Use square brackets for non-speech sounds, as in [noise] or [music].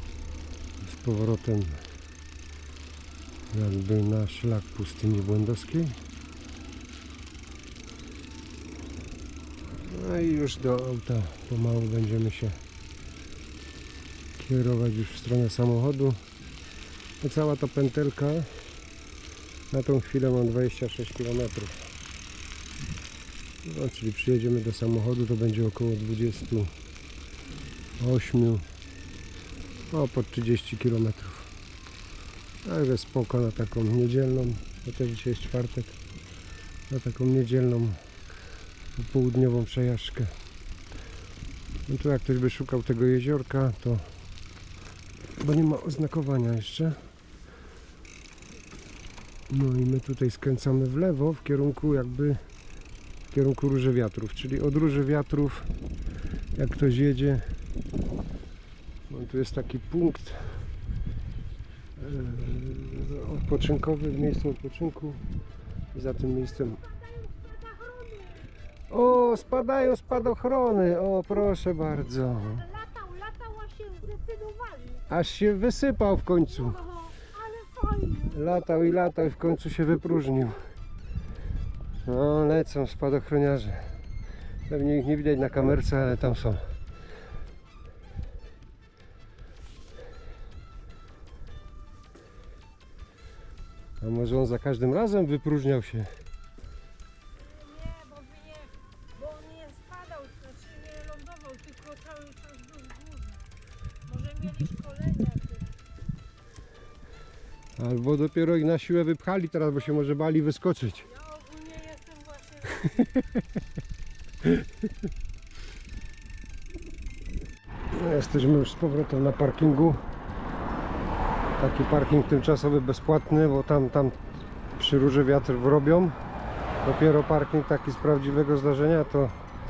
z powrotem jakby na szlak pustyni błędowskiej No i już do auta pomału będziemy się kierować już w stronę samochodu. No cała ta pętelka na tą chwilę mam 26 km. No, czyli przyjedziemy do samochodu, to będzie około 28, o pod 30 km. Także spoko na taką niedzielną, chociaż dzisiaj jest czwartek, na taką niedzielną południową przejażdżkę. No tu jak ktoś by szukał tego jeziorka, to bo nie ma oznakowania jeszcze. No i my tutaj skręcamy w lewo w kierunku jakby kierunku Róży Wiatrów, czyli od Róży Wiatrów jak ktoś jedzie no tu jest taki punkt e, odpoczynkowy w miejscu odpoczynku i za tym miejscem o spadają spadochrony o proszę bardzo Latał, latał, a się zdecydowali. aż się wysypał w końcu. Latał i latał i w końcu się wypróżnił. No, lecą spadochroniarze. Pewnie ich nie widać na kamerce, ale tam są. A może on za każdym razem wypróżniał się? Nie, bo nie, bo on nie spadał, znaczy nie lądował, tylko cały czas był w górze. Może mieli szkolenia. Albo dopiero ich na siłę wypchali teraz, bo się może bali wyskoczyć. Ja ogólnie jestem właśnie... [laughs] No, jesteśmy już z powrotem na parkingu. Taki parking tymczasowy bezpłatny, bo tam, tam przy Róży Wiatr robią. Dopiero parking taki z prawdziwego zdarzenia to